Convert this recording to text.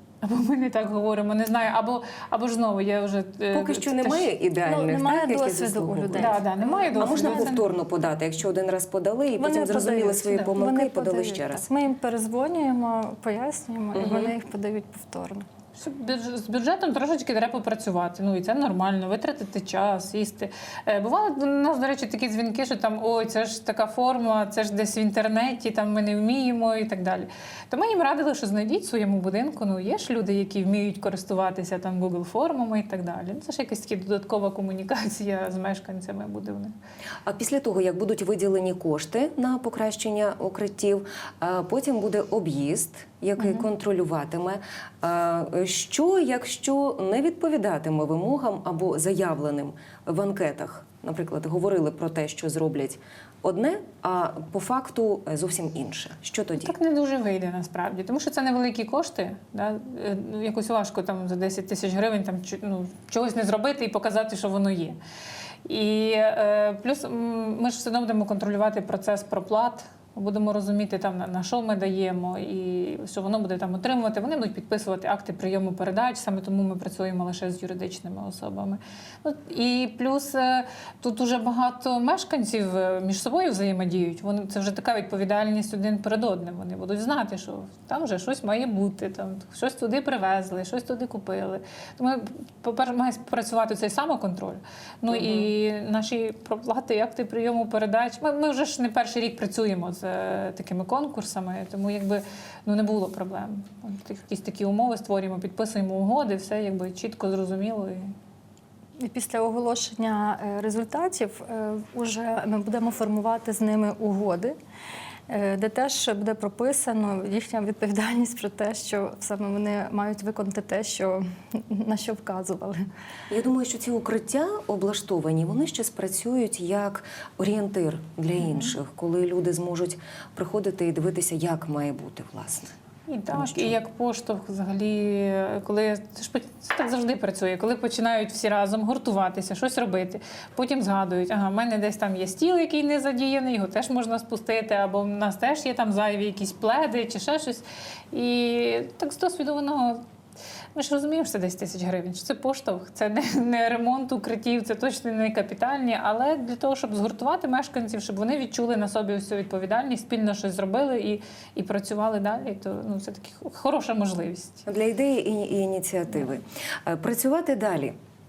або ми не так говоримо, не знаю, або, або ж знову я вже е, Поки що теж- немає ідеальних, Ну, немає так, досвіду у людей. Да, да, немає А можна повторно подати, якщо один раз подали, і Вони потім зрозуміли подають, свої помилки Вони і подали подають, ще так. раз. Ми їм перезвонюємо, пояснюємо, і вони їх подають повторно. Щоб З бюджетом трошечки треба попрацювати. Ну і це нормально, витратити час, сісти. Е, Бували у нас, до речі, такі дзвінки, що там ой, це ж така форма, це ж десь в інтернеті, там ми не вміємо і так далі. То ми їм радили, що знайдіть в своєму будинку. Ну є ж люди, які вміють користуватися там Google формами і так далі. Ну, Це ж якась така додаткова комунікація з мешканцями буде в них. А після того, як будуть виділені кошти на покращення укриттів, е, потім буде об'їзд, який контролюватиме, е, що якщо не відповідатиме вимогам або заявленим в анкетах, наприклад, говорили про те, що зроблять одне, а по факту е, зовсім інше. Що тоді? Так не дуже вийде насправді, тому що це невеликі кошти. Да? Е, ну, Якось важко там за 10 тисяч гривень там ну, чогось не зробити і показати, що воно є. І е, плюс ми ж все одно будемо контролювати процес проплат. Будемо розуміти, там на, що ми даємо, і що воно буде там отримувати. Вони будуть підписувати акти прийому передач. Саме тому ми працюємо лише з юридичними особами. Ну і плюс е, тут дуже багато мешканців е, між собою взаємодіють. Вони це вже така відповідальність один перед одним. Вони будуть знати, що там вже щось має бути, там щось туди привезли, щось туди купили. Тому, по-перше, має працювати цей самоконтроль. Ну і наші проплати, акти прийому передач. Ми, ми вже ж не перший рік працюємо з е, такими конкурсами, тому якби ну не було проблем. Якісь такі умови створюємо, підписуємо угоди, все якби чітко зрозуміло. І після оголошення е, результатів е, уже ми будемо формувати з ними угоди. Е, де теж буде прописано їхня відповідальність про те, що саме вони мають виконати те, що на що вказували. Я думаю, що ці укриття облаштовані, вони ще спрацюють як орієнтир для інших, коли люди зможуть приходити і дивитися, як має бути власне. І так, що- і як поштовх, взагалі, коли це ж по- це так завжди працює, коли починають всі разом гуртуватися, щось робити, потім згадують, ага, в мене десь там є стіл, який не задіяний, його теж можна спустити, або в нас теж є там зайві якісь пледи чи ще щось. І так з досвіду воно. Ми ж розуміємо, що це 10 тисяч гривень. Це поштовх, це не, не ремонт укриттів, це точно не капітальні, але для того, щоб згуртувати мешканців, щоб вони відчули на собі всю відповідальність, спільно щось зробили і, і працювали далі, то ну, це таки хороша можливість. Для ідеї і ініціативи. Е, Працювати далі.